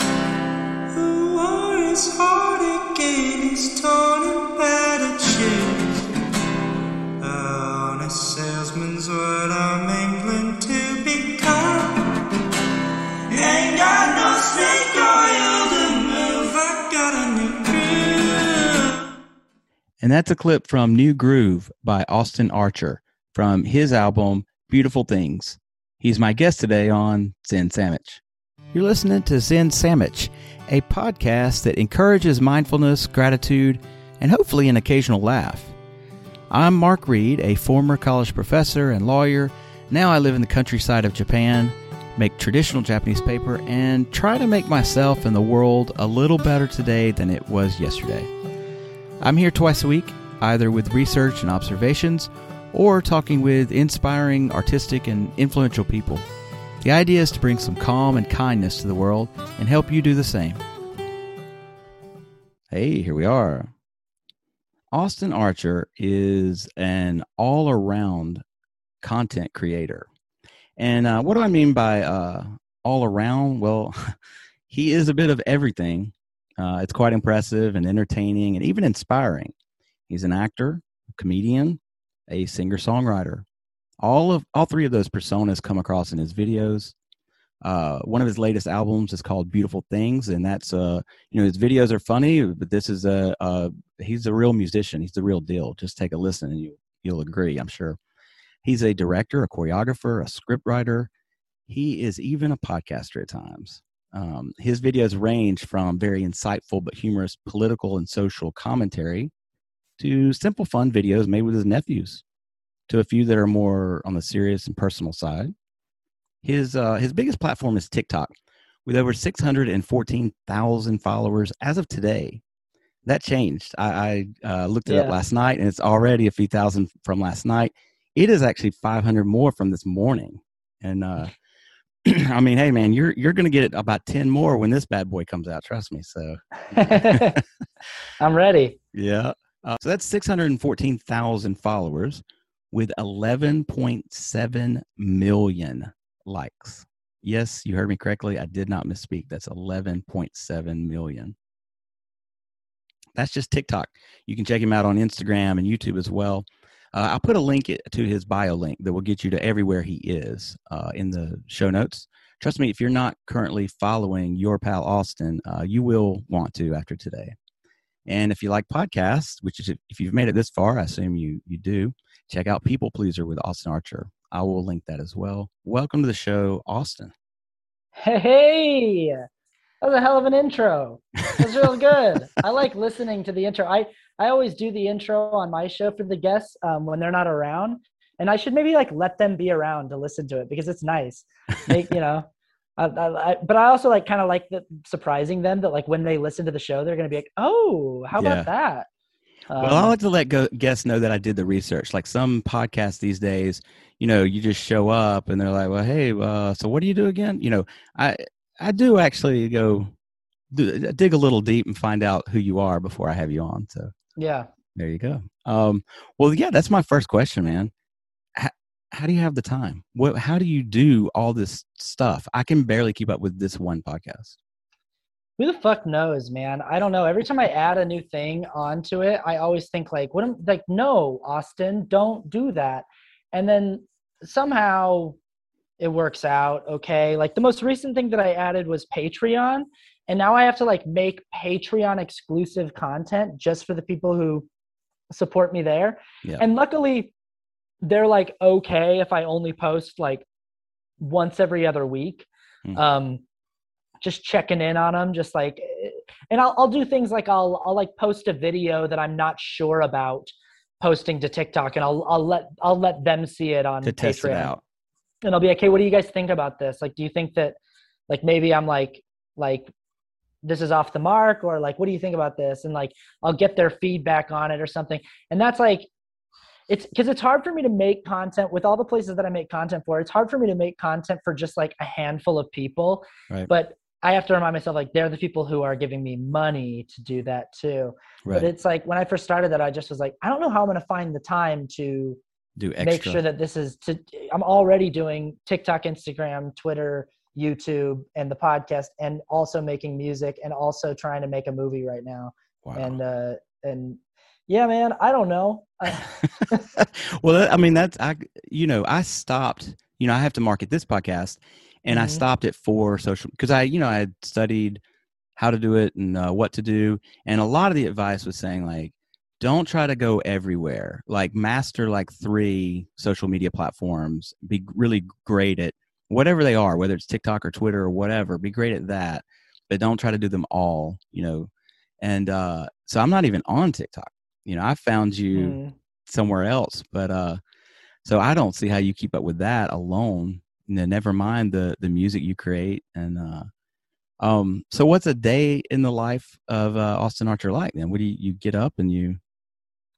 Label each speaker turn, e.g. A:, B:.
A: Who wore his heart again, his torn and battered shoes. A honest salesman's word I'm angling to become. Ain't got no snake oil to move, I got a new groove.
B: And that's a clip from New Groove by Austin Archer from his album Beautiful Things. He's my guest today on Zen Sandwich. You're listening to Zen Sandwich, a podcast that encourages mindfulness, gratitude, and hopefully an occasional laugh. I'm Mark Reed, a former college professor and lawyer. Now I live in the countryside of Japan, make traditional Japanese paper, and try to make myself and the world a little better today than it was yesterday. I'm here twice a week, either with research and observations or talking with inspiring, artistic, and influential people. The idea is to bring some calm and kindness to the world and help you do the same. Hey, here we are. Austin Archer is an all around content creator. And uh, what do I mean by uh, all around? Well, he is a bit of everything. Uh, it's quite impressive and entertaining and even inspiring. He's an actor, comedian, a singer songwriter. All of all three of those personas come across in his videos. Uh, one of his latest albums is called Beautiful Things, and that's uh, you know his videos are funny, but this is a, a he's a real musician. He's the real deal. Just take a listen, and you you'll agree. I'm sure. He's a director, a choreographer, a scriptwriter. He is even a podcaster at times. Um, his videos range from very insightful but humorous political and social commentary to simple fun videos made with his nephews to a few that are more on the serious and personal side. His uh, his biggest platform is TikTok, with over six hundred and fourteen thousand followers as of today. That changed. I, I uh, looked it
C: Yeah.
B: up last night, and it's already a few thousand from last night. It is actually five hundred more from this morning, and uh, I mean, hey man, you're you're gonna get about ten more when this bad boy comes out. Trust me. So
C: I'm ready.
B: yeah. Uh, so that's 614,000 followers with 11.7 million likes. Yes, you heard me correctly. I did not misspeak. That's 11.7 million. That's just TikTok. You can check him out on Instagram and YouTube as well. Uh, I'll put a link to his bio link that will get you to everywhere he is uh, in the show notes. Trust me, if you're not currently following your pal Austin, uh, you will want to after today. And if you like podcasts, which is if you've made it this far, I assume you you do, check out People Pleaser with Austin Archer. I will link that as well. Welcome to the show, Austin.
C: Hey, that was a hell of an intro. That was real good. I like listening to the intro. I I always do the intro on my show for the guests um, when they're not around, and I should maybe like let them be around to listen to it because it's nice. You know. I, I, I, but I also like kind of like the surprising them that like when they listen to the show they're gonna be like, oh, how
B: Yeah.
C: about that?
B: well, I
C: Um,
B: like to let go, guests know that I did the research. Like some podcasts these days, you know, you just show up and they're like, "Well, hey, uh, so what do you do again?" You know, I I do actually go do, dig a little deep and find out who you are before I have you on. So
C: yeah.
B: There you go. Um, well, yeah, that's my first question, man. How, do you have the time? What? How do you do all this stuff? I can barely keep up with this one podcast.
C: Who the fuck knows, man? I don't know. Every time I add a new thing onto it, I always think like, what am like, no, Austin, don't do that. And then somehow it works out okay. Like the most recent thing that I added was Patreon. And now I have to like make Patreon exclusive content just for the people who support me there.
B: Yeah.
C: And luckily they're like okay if I only post like once every other week.
B: Hmm.
C: Um just checking in on them just like and I'll, I'll do things like I'll I'll like post a video that I'm not sure about posting to TikTok and I'll I'll let I'll let them see it on
B: To test it out.
C: And I'll be like, "Hey, what do you guys think about this? Like do you think that like maybe I'm like like this is off the mark or like what do you think about this?" And like I'll get their feedback on it or something. And that's like it's because it's hard for me to make content with all the places that I make content for. It's hard for me to make content for just like a handful of people.
B: Right.
C: But I have to remind myself like they're the people who are giving me money to do that too.
B: Right.
C: But it's like when I first started that, I just was like, I don't know how I'm going to find the time to
B: do extra.
C: make sure that this is to i'm already doing tiktok instagram twitter youtube and the podcast and also making music and also trying to make a movie right now
B: wow.
C: and uh and yeah man i don't know
B: well, I mean, that's I. You know, I stopped. You know, I have to market this podcast, and I
C: Mhm.
B: stopped it for social because I, you know, I had studied how to do it and uh, what to do, and a lot of the advice was saying like, don't try to go everywhere. Like, master like three social media platforms. Be really great at whatever they are, whether it's TikTok or Twitter or whatever. Be great at that, but don't try to do them all. You know, and uh, so I'm not even on TikTok. You know, I found you
C: Mm.
B: somewhere else. But uh, so I don't see how you keep up with that alone. Never mind the the music you create. And uh, um, so what's a day in the life of uh, Austin Archer like? Then what do you, you get up and you?